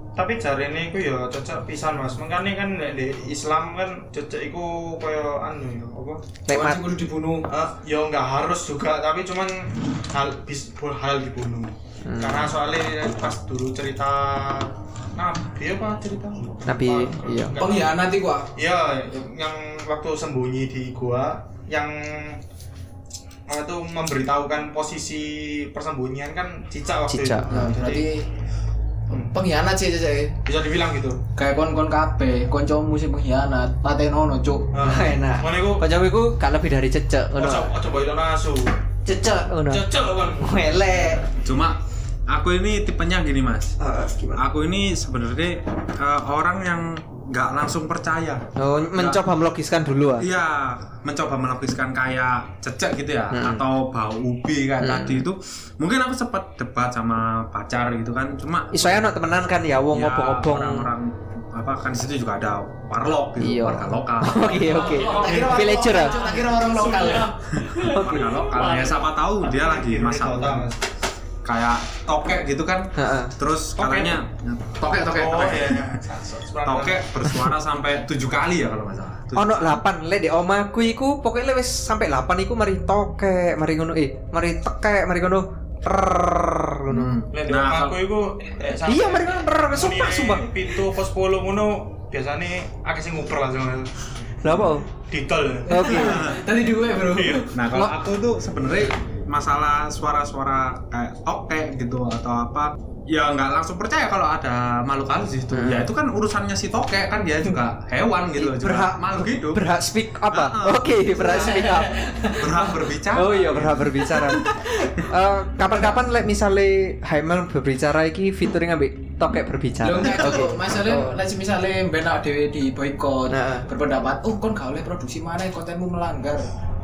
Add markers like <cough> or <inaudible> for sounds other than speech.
tapi jari ini aku ya cocok pisan mas makanya kan lek di Islam kan cocok itu koyo anu ya apa Lek Orang mat- sing kudu dibunuh. Eh, ya nggak harus juga tapi cuman hal bis bol- hal dibunuh Hmm. karena soalnya pas dulu cerita nabi apa cerita Nabi, iya. Nggak- Pengkhianat iku ah. iya yang waktu sembunyi di gua yang apa itu memberitahukan posisi persembunyian kan cicak waktu Cicak, itu Nah, jadi berarti pengkhianat sih cecek. bisa dibilang gitu Kayak kon-kon kabeh, kancamu sing pengkhianat, patenono cuk. Nah, <laughs> Enak. makanya aku Kancaku iku gak lebih dari cecek ngono. Nah. Ojo ojo boyo nasu. Cecek ngono. Cocok kan. Melek. Cuma aku ini tipenya gini mas. Ah, gimana? Aku ini sebenarnya eh, orang yang nggak langsung percaya. Oh, mencoba melogiskan dulu ah. Iya, mencoba melukiskan kayak cecek gitu ya, Hmm. atau bau ubi kayak tadi itu. Mungkin aku sempat debat sama pacar gitu kan, cuma Isoya no temenan kan ya wong Ya, ngobong-ngobong. orang-orang eh, apa kan di situ juga ada warlock gitu, Iya. warga lokal. Oke oke. Tak kira orang Villager ya. lokal, tak kira orang lokal <laughs> ya. Oke. warga lokal ya siapa tahu dia lagi masalah mas kayak tokek gitu kan. Heeh. Terus Tokek. katanya tokek tokek oh tokek. iya iya. Tokek bersuara sampai tujuh kali ya kalau nggak salah. Tujuh. Ono 8 lek di omahku iku pokoke lek wis sampe 8 iku mari tokek, mari ngono eh, mari tekek, mari ngono. Prrrr, ngono. Hmm. Lihat Nah, nah, aku kalau- itu eh, sampai- Iya, mari kan, ber- sumpah, Ini sumpah. Pitu pos polo ngono biasanya akeh sing nguper lah sama Lah apa? oh? detail. ya. Oke. Tadi dua ya, Bro. Iya. <laughs> Nah kalau Lo- aku tuh sebenarnya masalah suara-suara kayak tokek gitu atau apa ya nggak langsung percaya kalau ada makhluk halus di situ. Hmm. Ya itu kan urusannya si tokek kan dia juga hewan gitu, juga Berhak- makhluk hidup, Berhak speak apa? Ah, ah. Oke, berhak speak up. berhak berbicara. Oh iya, berhak berbicara. Eh, kapan-kapan lek misale Haiman berbicara iki featuring ambek tokek Yo berbicara. enggak Oke. cuk, masalah lek misale ben awak dhewe di boikot, Nah. berpendapat, "Oh, kon gak oleh produksi mana kontenmu melanggar."